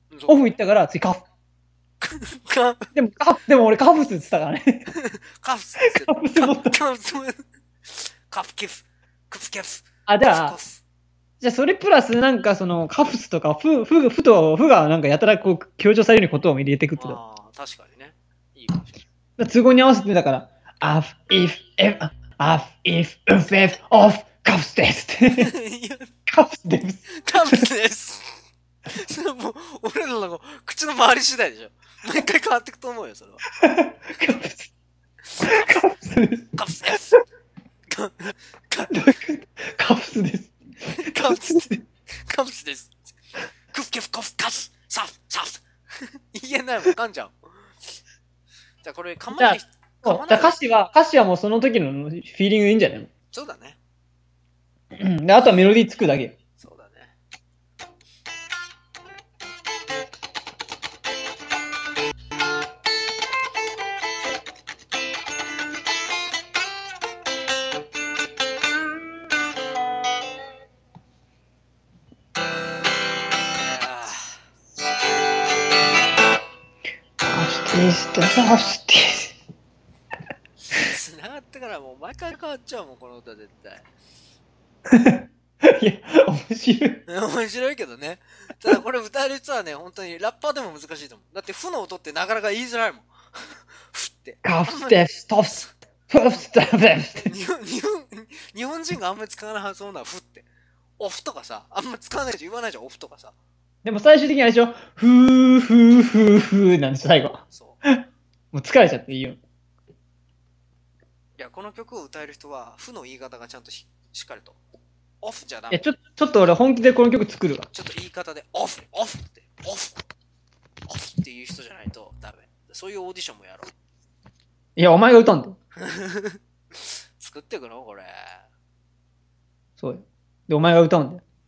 オフ行ったから、次カフ。カでも、カフ、でも俺カフスって言ってたから ね。カフスカフス持った。カフスカフキフクフキフあ、じゃカあ、フスじゃあそれプラスなんかその、カフスとか、フ、フ、フと、フがなんかやたらこう、強調されるようにことを入れていくってこと。ああ確かにねいいかもしれないだから都合に合わせてだから、アフ、イフ、エフ、アフ、イフ、ウフ、エフ、オフ、カフスです って。い やカフスです。カフスですそれはもう俺らの口の周り次第でしょ毎回変わっていくと思うよそれはカフス。カフスです。カフスですカカフスでカフす。スカフスですクフキフカフカフスサフサフ言えないもん噛んじゃうじゃあこれ噛まない人そうじゃあ歌詞は、歌詞はもうその時のフィーリングいいんじゃないのそうだねうんで、あとはメロディーつくだけ。そうだねカフスです。カフスです。つながってからもう毎回変わっちゃうもんこの歌絶対いや、面白い。面白いけどねただこれ歌える人はね本当にラッパーでも難しいと思うだって負の音ってなかなか言いづらいもんふってカフスです。トフス。トフス、トフス。日本日本 日本人があんまり使わなはずなのはふってオフとかさあんまり使わないじゃん言わないじゃんオフとかさでも最終的にあれでしょふーふーふーふーなんですよ、最後。そういもう疲れちゃっていいよ。やこの曲を歌える人は負の言い方がちゃんとししっかりとオフじゃダいや、メちょ、ちょっと俺本気でこの曲作るわ。ちょっと言い方でオフオフってオフオフっていう人じゃないとダメそういうオーディションもやろう いや、お前が歌うんだよ。作ってくのこれそうよ。で、お前が歌うんだよ。